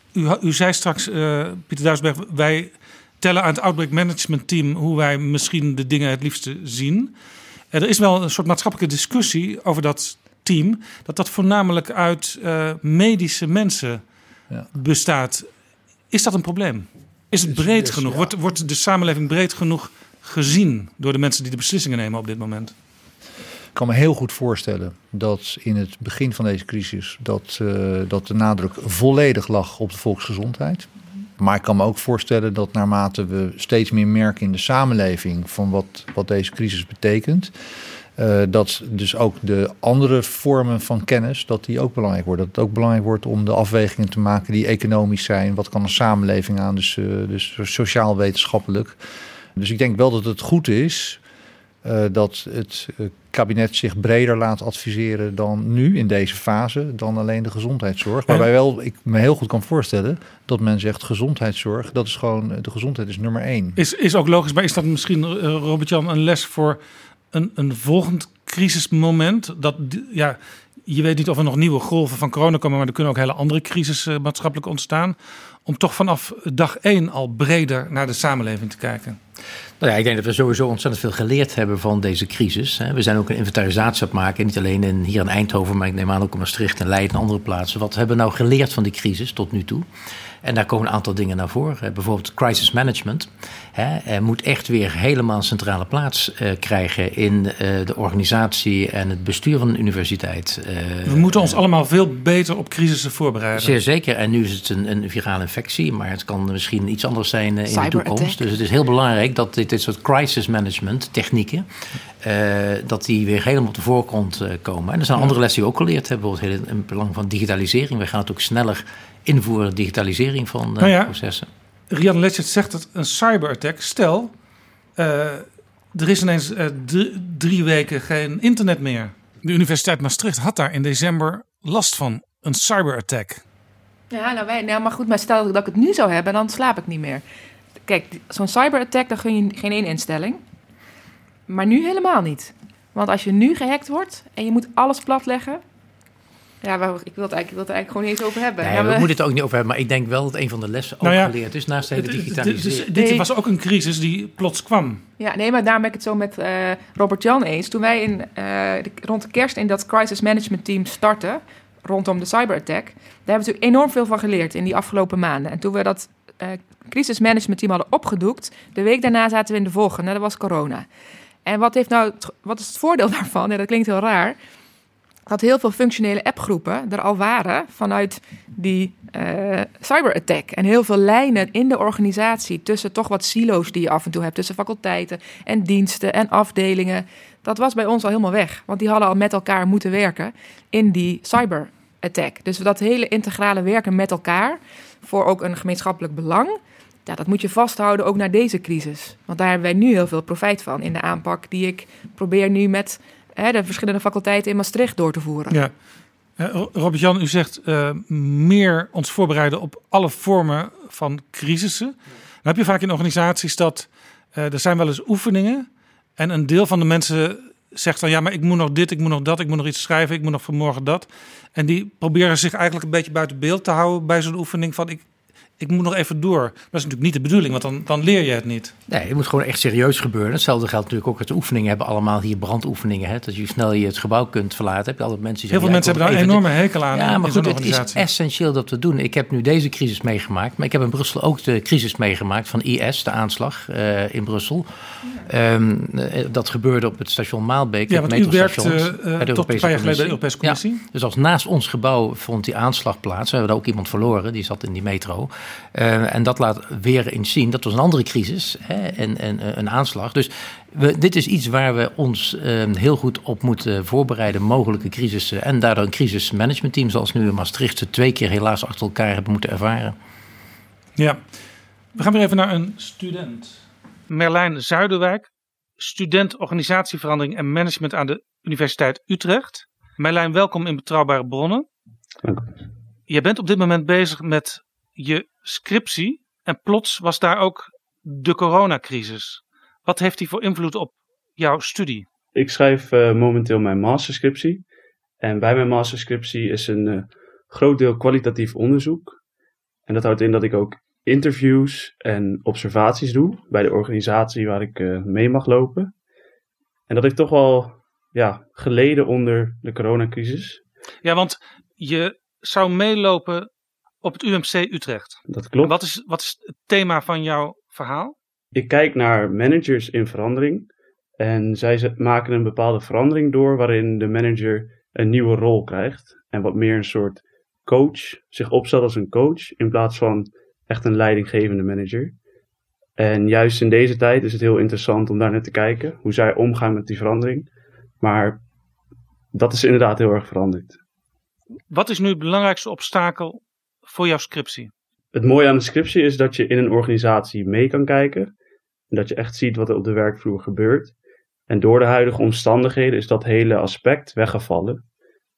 u, u zei straks, Pieter Duisberg, wij tellen aan het Outbreak Management Team hoe wij misschien de dingen het liefste zien. Er is wel een soort maatschappelijke discussie over dat team, dat dat voornamelijk uit uh, medische mensen ja. bestaat. Is dat een probleem? Is het breed genoeg? Ja. Wordt, wordt de samenleving breed genoeg gezien door de mensen die de beslissingen nemen op dit moment? Ik kan me heel goed voorstellen dat in het begin van deze crisis dat, uh, dat de nadruk volledig lag op de volksgezondheid. Maar ik kan me ook voorstellen dat naarmate we steeds meer merken in de samenleving van wat, wat deze crisis betekent, uh, dat dus ook de andere vormen van kennis, dat die ook belangrijk worden. Dat het ook belangrijk wordt om de afwegingen te maken die economisch zijn. Wat kan een samenleving aan, dus, uh, dus sociaal-wetenschappelijk. Dus ik denk wel dat het goed is uh, dat het kabinet zich breder laat adviseren dan nu in deze fase, dan alleen de gezondheidszorg. Waarbij wel ik me heel goed kan voorstellen dat men zegt gezondheidszorg, dat is gewoon, de gezondheid is nummer één. Is, is ook logisch, maar is dat misschien, uh, Robert-Jan, een les voor een, een volgend crisismoment? Dat, ja, je weet niet of er nog nieuwe golven van corona komen, maar er kunnen ook hele andere crisis maatschappelijk ontstaan. Om toch vanaf dag één al breder naar de samenleving te kijken. Nou ja, ik denk dat we sowieso ontzettend veel geleerd hebben van deze crisis. We zijn ook een inventarisatie aan het maken, niet alleen in, hier in Eindhoven, maar ik neem aan ook in Maastricht en Leiden en andere plaatsen. Wat hebben we nou geleerd van die crisis tot nu toe? En daar komen een aantal dingen naar voren. Bijvoorbeeld crisis management. Hè, moet echt weer helemaal een centrale plaats uh, krijgen in uh, de organisatie en het bestuur van een universiteit. Uh, we moeten ons allemaal veel beter op crisissen voorbereiden. Zeer zeker. En nu is het een, een virale infectie, maar het kan misschien iets anders zijn in de toekomst. Dus het is heel belangrijk dat dit, dit soort crisis management technieken, dat die weer helemaal op de voorgrond komen. En er zijn andere lessen die we ook geleerd hebben, bijvoorbeeld in het belang van digitalisering. We gaan het ook sneller invoeren, digitalisering van uh, nou ja, processen. Rian Letchert zegt dat een cyberattack, stel, uh, er is ineens uh, drie weken geen internet meer. De Universiteit Maastricht had daar in december last van, een cyberattack. Ja, nou, wij, nou maar goed, maar stel dat ik het nu zou hebben, dan slaap ik niet meer. Kijk, zo'n cyberattack, dan gun je geen één instelling. Maar nu helemaal niet. Want als je nu gehackt wordt en je moet alles platleggen, ja, maar ik wil het eigenlijk, ik wil het eigenlijk gewoon niet eens over hebben. Nee, ja, we, we moeten het ook niet over hebben. Maar ik denk wel dat een van de lessen ook nou ja, geleerd is naast de hele digitalisering. Dus, dit was ook een crisis die plots kwam. Ja, nee, maar daarom ben ik het zo met uh, Robert Jan eens. Toen wij in, uh, de, rond de kerst in dat crisis management team startten, rondom de cyberattack, daar hebben we natuurlijk enorm veel van geleerd in die afgelopen maanden. En toen we dat uh, crisis management team hadden opgedoekt, de week daarna zaten we in de volgende, dat was corona. En wat, heeft nou, wat is het voordeel daarvan? Ja, dat klinkt heel raar. Dat heel veel functionele appgroepen er al waren vanuit die eh, cyberattack. En heel veel lijnen in de organisatie tussen toch wat silo's die je af en toe hebt. Tussen faculteiten en diensten en afdelingen. Dat was bij ons al helemaal weg. Want die hadden al met elkaar moeten werken in die cyberattack. Dus dat hele integrale werken met elkaar voor ook een gemeenschappelijk belang. Ja, dat moet je vasthouden ook naar deze crisis. Want daar hebben wij nu heel veel profijt van in de aanpak die ik probeer nu met de verschillende faculteiten in Maastricht door te voeren. Ja. Eh, Robert-Jan, u zegt eh, meer ons voorbereiden op alle vormen van crisissen. Dan heb je vaak in organisaties dat eh, er zijn wel eens oefeningen. En een deel van de mensen zegt dan ja, maar ik moet nog dit, ik moet nog dat, ik moet nog iets schrijven, ik moet nog vanmorgen dat. En die proberen zich eigenlijk een beetje buiten beeld te houden bij zo'n oefening van ik, ik moet nog even door. Dat is natuurlijk niet de bedoeling, want dan, dan leer je het niet. Nee, het moet gewoon echt serieus gebeuren. Hetzelfde geldt natuurlijk ook met de oefeningen. hebben allemaal hier brandoefeningen. Hè? Dat je snel je het gebouw kunt verlaten. Heb je altijd mensen die Heel veel mensen hebben daar een enorme hekel aan Ja, maar goed, het is essentieel dat we doen. Ik heb nu deze crisis meegemaakt. Maar ik heb in Brussel ook de crisis meegemaakt van IS, de aanslag eh, in Brussel. Ehm, eh, dat gebeurde op het station Maalbeek. Ja, het want u metrostation, werkte, eh, bij de tot een paar jaar geleden bij de. Europese Commissie. Ja, dus als naast ons gebouw vond die aanslag plaats. We hebben daar ook iemand verloren, die zat in die metro. Eh, en dat laat weer eens zien, dat was een andere crisis hè, en, en eh, een aanslag. Dus we, dit is iets waar we ons eh, heel goed op moeten voorbereiden, mogelijke crisissen. En daardoor een crisismanagementteam zoals nu in Maastricht ze twee keer helaas achter elkaar hebben moeten ervaren. Ja, we gaan weer even naar een student. Merlijn Zuiderwijk, student organisatieverandering en management aan de Universiteit Utrecht. Merlijn, welkom in Betrouwbare Bronnen. Je bent op dit moment bezig met je scriptie en plots was daar ook de coronacrisis. Wat heeft die voor invloed op jouw studie? Ik schrijf eh, momenteel mijn masterscriptie. En bij mijn masterscriptie is een eh, groot deel kwalitatief onderzoek. En dat houdt in dat ik ook interviews en observaties doe bij de organisatie waar ik eh, mee mag lopen. En dat heeft toch wel ja, geleden onder de coronacrisis. Ja, want je zou meelopen op het UMC Utrecht. Dat klopt. Wat is, wat is het thema van jouw verhaal? Ik kijk naar managers in verandering. En zij maken een bepaalde verandering door waarin de manager een nieuwe rol krijgt. En wat meer een soort coach, zich opstelt als een coach in plaats van echt een leidinggevende manager. En juist in deze tijd is het heel interessant om daar naar te kijken, hoe zij omgaan met die verandering. Maar dat is inderdaad heel erg veranderd. Wat is nu het belangrijkste obstakel voor jouw scriptie? Het mooie aan de scriptie is dat je in een organisatie mee kan kijken. En dat je echt ziet wat er op de werkvloer gebeurt. En door de huidige omstandigheden is dat hele aspect weggevallen.